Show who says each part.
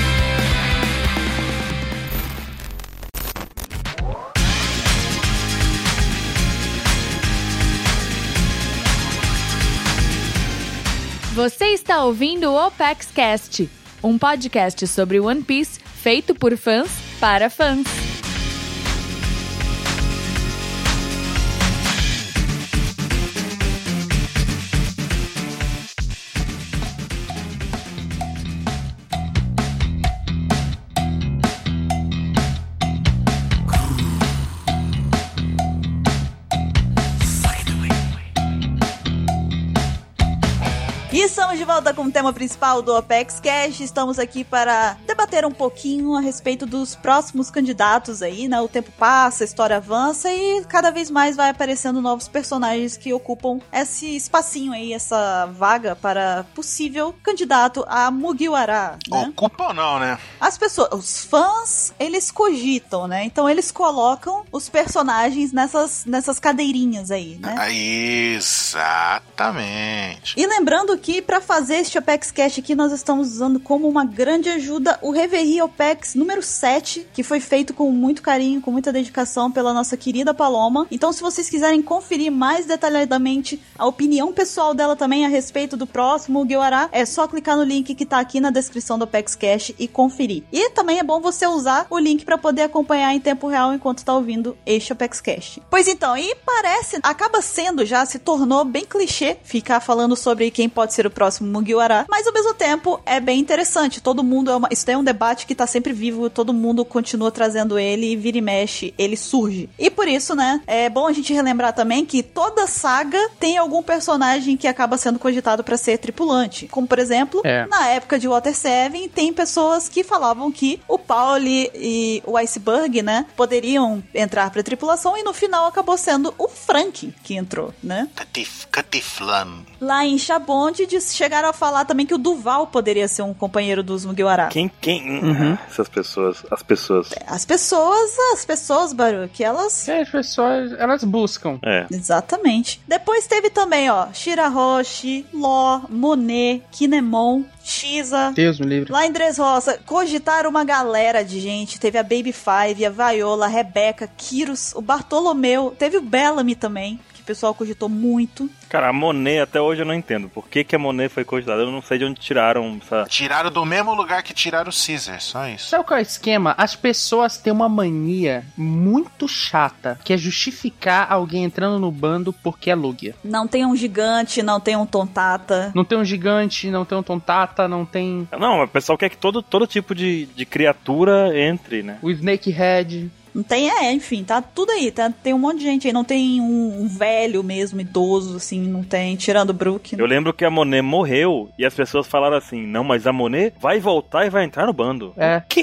Speaker 1: Você está ouvindo o Opex Cast, um podcast sobre One Piece feito por fãs para fãs.
Speaker 2: E E estamos de volta com o tema principal do Opex Cash. Estamos aqui para debater um pouquinho a respeito dos próximos candidatos aí, né? O tempo passa, a história avança e cada vez mais vai aparecendo novos personagens que ocupam esse espacinho aí, essa vaga para possível candidato a Mugiwara, né?
Speaker 3: Ocupa ou não, né?
Speaker 2: As pessoas, os fãs, eles cogitam, né? Então eles colocam os personagens nessas, nessas cadeirinhas aí, né?
Speaker 3: Ah, Exatamente.
Speaker 2: E lembrando que para fazer este Opex Cash aqui, nós estamos usando como uma grande ajuda o Reverie Opex número 7, que foi feito com muito carinho, com muita dedicação pela nossa querida Paloma. Então, se vocês quiserem conferir mais detalhadamente a opinião pessoal dela também a respeito do próximo Guiwará, é só clicar no link que tá aqui na descrição do Opex Cash e conferir. E também é bom você usar o link para poder acompanhar em tempo real enquanto tá ouvindo este Opex Cash. Pois então, e parece, acaba sendo já, se tornou bem clichê ficar falando sobre quem pode ser o próximo Mugiwara, mas ao mesmo tempo é bem interessante. Todo mundo é uma. Isso é um debate que tá sempre vivo, todo mundo continua trazendo ele e vira e mexe, ele surge. E por isso, né, é bom a gente relembrar também que toda saga tem algum personagem que acaba sendo cogitado para ser tripulante. Como por exemplo,
Speaker 4: É.
Speaker 2: na época de Water Seven, tem pessoas que falavam que o Pauli e o Iceberg, né, poderiam entrar pra tripulação e no final acabou sendo o Frank que entrou, né?
Speaker 3: Catif- Catiflan.
Speaker 2: Lá em Chabonde diz- chegaram a falar também que o Duval poderia ser um companheiro dos Mugiwara.
Speaker 5: Quem, quem?
Speaker 4: Uhum.
Speaker 5: Essas pessoas, as pessoas.
Speaker 2: As pessoas, as pessoas, Baruch, elas...
Speaker 4: É, as pessoas, elas buscam.
Speaker 5: É.
Speaker 2: Exatamente. Depois teve também, ó, Shirahoshi, Ló, Monet, Kinemon, Shiza,
Speaker 4: Deus me livre.
Speaker 2: Lá em Dressrosa, cogitaram uma galera de gente. Teve a Baby Five, a Viola, a Rebeca, Kiros, o Bartolomeu. Teve o Bellamy também, que o pessoal cogitou muito.
Speaker 5: Cara, a Monet até hoje eu não entendo. Por que, que a Monet foi cogitada? Eu não sei de onde tiraram essa.
Speaker 3: Tiraram do mesmo lugar que tiraram o Caesar, só isso.
Speaker 4: Sabe qual é o esquema? As pessoas têm uma mania muito chata, que é justificar alguém entrando no bando porque é Lugia.
Speaker 2: Não tem um gigante, não tem um tontata.
Speaker 4: Não tem um gigante, não tem um tontata, não tem
Speaker 5: Não, o pessoal quer que todo, todo tipo de, de criatura entre, né?
Speaker 4: o Snakehead.
Speaker 2: Não tem, é, enfim, tá tudo aí. Tá, tem um monte de gente aí. Não tem um, um velho mesmo, idoso, assim, não tem. Tirando o Brook.
Speaker 5: Eu lembro que a Monet morreu e as pessoas falaram assim: não, mas a Monet vai voltar e vai entrar no bando.
Speaker 4: É.